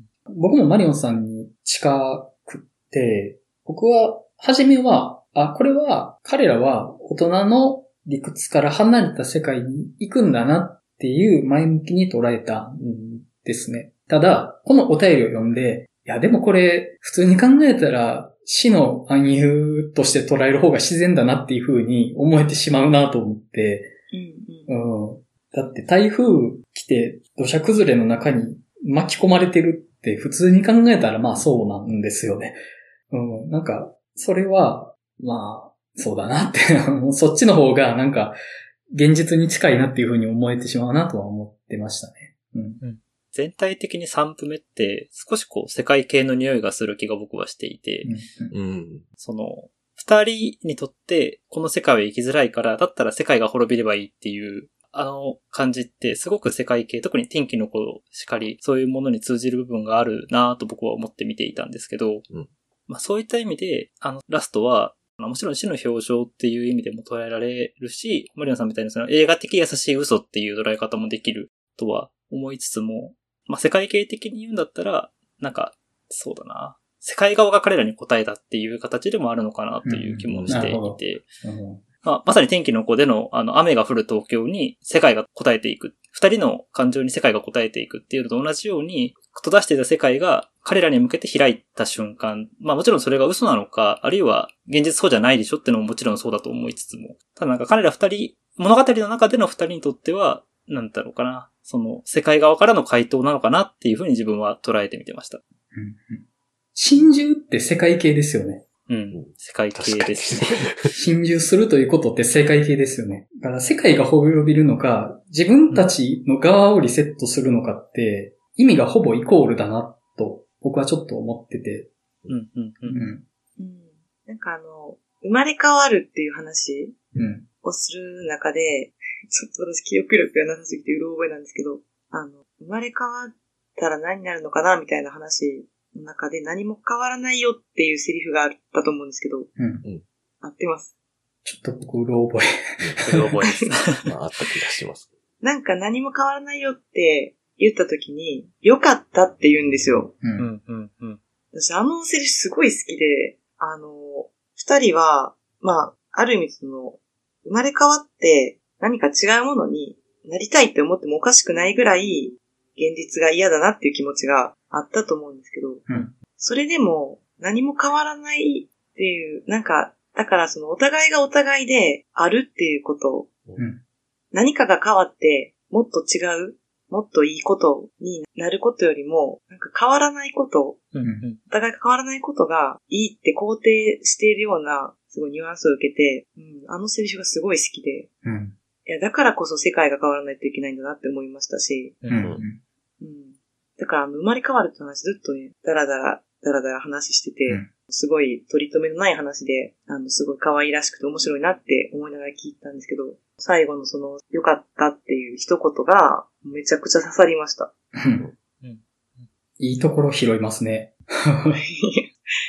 僕もマリオンさんに近くって、僕は、初めは、あ、これは、彼らは大人の理屈から離れた世界に行くんだなっていう前向きに捉えたんですね。ただ、このお便りを読んで、いや、でもこれ、普通に考えたら、死の暗喩として捉える方が自然だなっていう風に思えてしまうなと思って、うん。うん。うん。だって台風来て土砂崩れの中に巻き込まれてるって普通に考えたらまあそうなんですよね。うん。なんか、それは、まあ、そうだなって、そっちの方がなんか、現実に近いなっていうふうに思えてしまうなとは思ってましたね。うん。全体的に3部目って少しこう世界系の匂いがする気が僕はしていて、うんうん。その、二人にとってこの世界は生きづらいから、だったら世界が滅びればいいっていう、あの感じってすごく世界系、特に天気の子しかり、そういうものに通じる部分があるなぁと僕は思って見ていたんですけど、うんまあそういった意味で、あのラストは、まあもちろん死の表情っていう意味でも捉えられるし、森野さんみたいなその映画的優しい嘘っていう捉え方もできるとは思いつつも、まあ世界系的に言うんだったら、なんか、そうだな。世界側が彼らに答えたっていう形でもあるのかなという気もしていて、うん。まあ、まさに天気の子での、あの、雨が降る東京に世界が答えていく。二人の感情に世界が答えていくっていうのと同じように、閉ざしていた世界が彼らに向けて開いた瞬間。まあもちろんそれが嘘なのか、あるいは現実そうじゃないでしょってのももちろんそうだと思いつつも。ただなんか彼ら二人、物語の中での二人にとっては、なんだろうかな。その世界側からの回答なのかなっていうふうに自分は捉えてみてました。うん心中って世界系ですよね。うん。世界系ですね。心中するということって世界系ですよね。だから世界が滅びるのか、自分たちの側をリセットするのかって、意味がほぼイコールだなと、僕はちょっと思ってて。うん、うん、う。うんん。うん。なんかあの、生まれ変わるっていう話うん。をする中で、ちょっと私記憶力がなさすぎてうろ覚えなんですけど、あの、生まれ変わったら何になるのかなみたいな話の中で何も変わらないよっていうセリフがあったと思うんですけど、うん。合ってます？ちょっと僕、うろ覚え。うろ覚えです。まあ、あった気がします。なんか何も変わらないよって言った時に、良かったって言うんですよ。う。うんん、うん、うん。私あのセリフすごい好きで、あの、二人は、まあ、ある意味その、生まれ変わって何か違うものになりたいって思ってもおかしくないぐらい、現実が嫌だなっていう気持ちがあったと思うんですけど、うんそれでも何も変わらないっていう、なんか、だからそのお互いがお互いであるっていうこと、うん。何かが変わってもっと違う、もっといいことになることよりも、なんか変わらないこと、うん、うん。お互いが変わらないことがいいって肯定しているような、すごいニュアンスを受けて、うん、あのセリフがすごい好きで、うん。いや、だからこそ世界が変わらないといけないんだなって思いましたし。うん。だから、生まれ変わるって話ずっとね、だらだら、だらだら話してて、うん。すごい取り留めのない話で、あの、すごい可愛らしくて面白いなって思いながら聞いたんですけど、最後のその、良かったっていう一言が、めちゃくちゃ刺さりました。うん。うん。いいところ拾いますね。